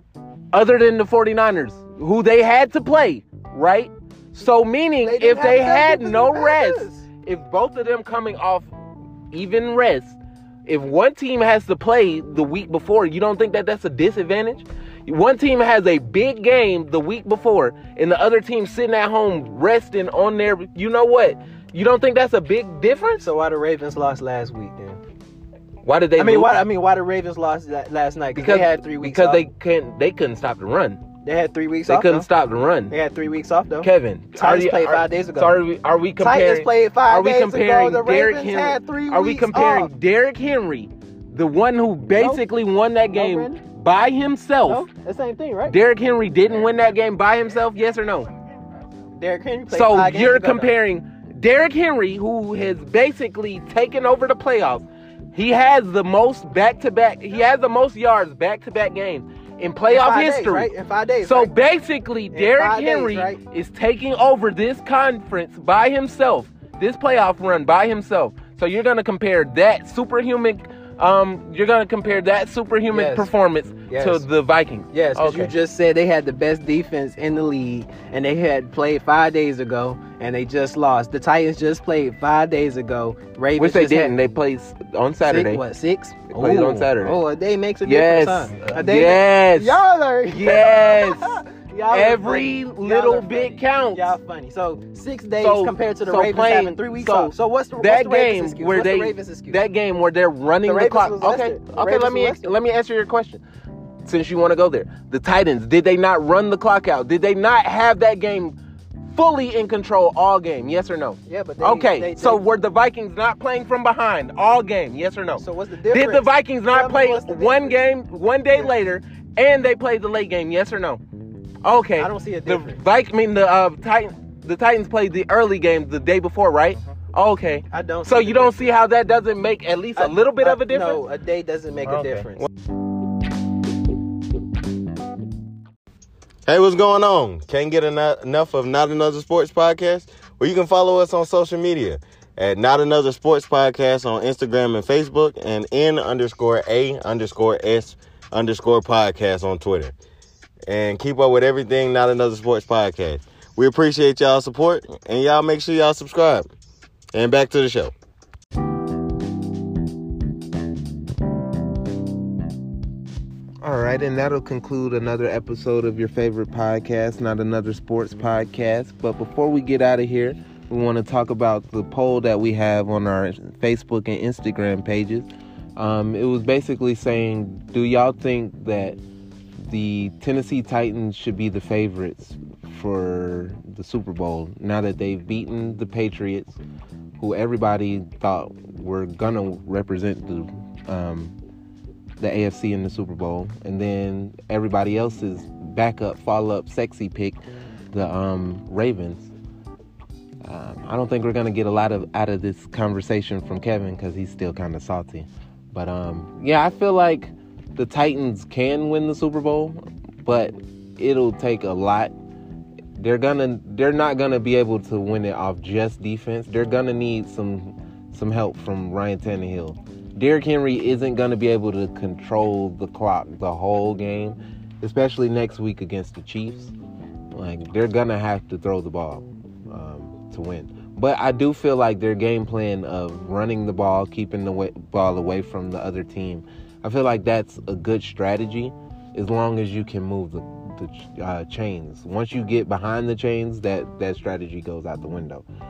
other than the 49ers who they had to play, right? So meaning They if they had no rest, if both of them coming off even rest, if one team has to play the week before, you don't think that that's a disadvantage? One team has a big game the week before, and the other team sitting at home resting on their. You know what? You don't think that's a big difference? So why the Ravens lost last week then? Why did they? I mean, lose? why? I mean, why the Ravens lost la- last night? because they had three weeks. because off. they couldn't they couldn't stop the run. they had three weeks They off. couldn't though. stop the run. They had three weeks off though. Kevin, Titans played are- five days ago. So are we, are we comparing? Titans played five are we days comparing ago. The Derrick Ravens Henry? had three are we comparing off. Derrick Henry, the one who basically won that game by himself? No, the same thing, right? Derrick Henry didn't win that game by himself. Yes or no? Derrick Henry played So you're comparing Derrick Henry, who has basically taken over the playoffs. He has the most back-to-back. He has the most yards back-to-back games in In playoff days, history. right? In five days. So right? basically, In Derrick five days, Henry right? is taking over this conference by himself, this playoff run by himself. So you're gonna compare that superhuman, um, you're gonna compare that superhuman Yes. performance Yes. to the Vikings. Yes, because you just said they had the best defense in the league, and they had played five days ago, and they just lost. The Titans just played five days ago. Ravens Which they didn't. They played on Saturday. Six, what six? They played Ooh. on Saturday. Oh, a day makes a Yes. difference. Huh? A day Yes. Y'all are Yes. y'all Every little bit counts. Y'all funny. So six days So- compared to the so Ravens playing- having three weeks so off. So what's the what's that the game excuse? where what's they the Ravens excuse? that game where they're running The the, clock. Okay. Okay. Let me rested. let me answer your question. Since you want to go there, the Titans did they not run the clock out? Did they not have that game fully in control all game? Yes or no? yeah, but they, Okay, they- so were the Vikings not playing from behind all game? Yes or no? so what's the difference? Did the Vikings not me play one game one day Yeah. later, and they played the late game? Yes or no? Okay. I don't see a The difference. Vik, I mean the uh, Titan, the Titans played the early game the day before, right? Okay. I don't. So see you the don't see how that doesn't make at least a little bit I- of a difference? No, a day doesn't make Okay. a difference. Hey, what's going on? Can't get eno- enough of Not Another Sports Podcast? Well, you can follow us on social media at Not Another Sports Podcast on Instagram and Facebook and N underscore A underscore S underscore podcast on Twitter. And keep up with everything Not Another Sports Podcast. We appreciate y'all support and y'all make sure y'all subscribe. And back to the show. All right, and that'll conclude another episode of your favorite podcast, not another sports podcast. But before we get out of here, we want to talk about the poll that we have on our Facebook and Instagram pages. Um, it was basically saying, do y'all think that the Tennessee Titans should be the favorites for the Super Bowl now that they've beaten the Patriots, who everybody thought were gonna represent the um, the AFC in the Super Bowl, and then everybody else's backup, follow up, sexy pick, the um, Ravens. Um, I don't think we're gonna get a lot of out of this conversation from Kevin because he's still kind of salty. But um, yeah, I feel like the Titans can win the Super Bowl, but it'll take a lot. They're gonna, they're not gonna be able to win it off just defense. They're gonna need some, some help from Ryan Tannehill. Derrick Henry isn't to be able to control the clock the whole game, especially next week against the Chiefs. Like they're to have to throw the ball um, to win. But I do feel like their game plan of running the ball, keeping the wa- ball away from the other team, I feel like that's a good strategy as long as you can move the, the uh, chains. Once you get behind the chains, that that strategy goes out the window.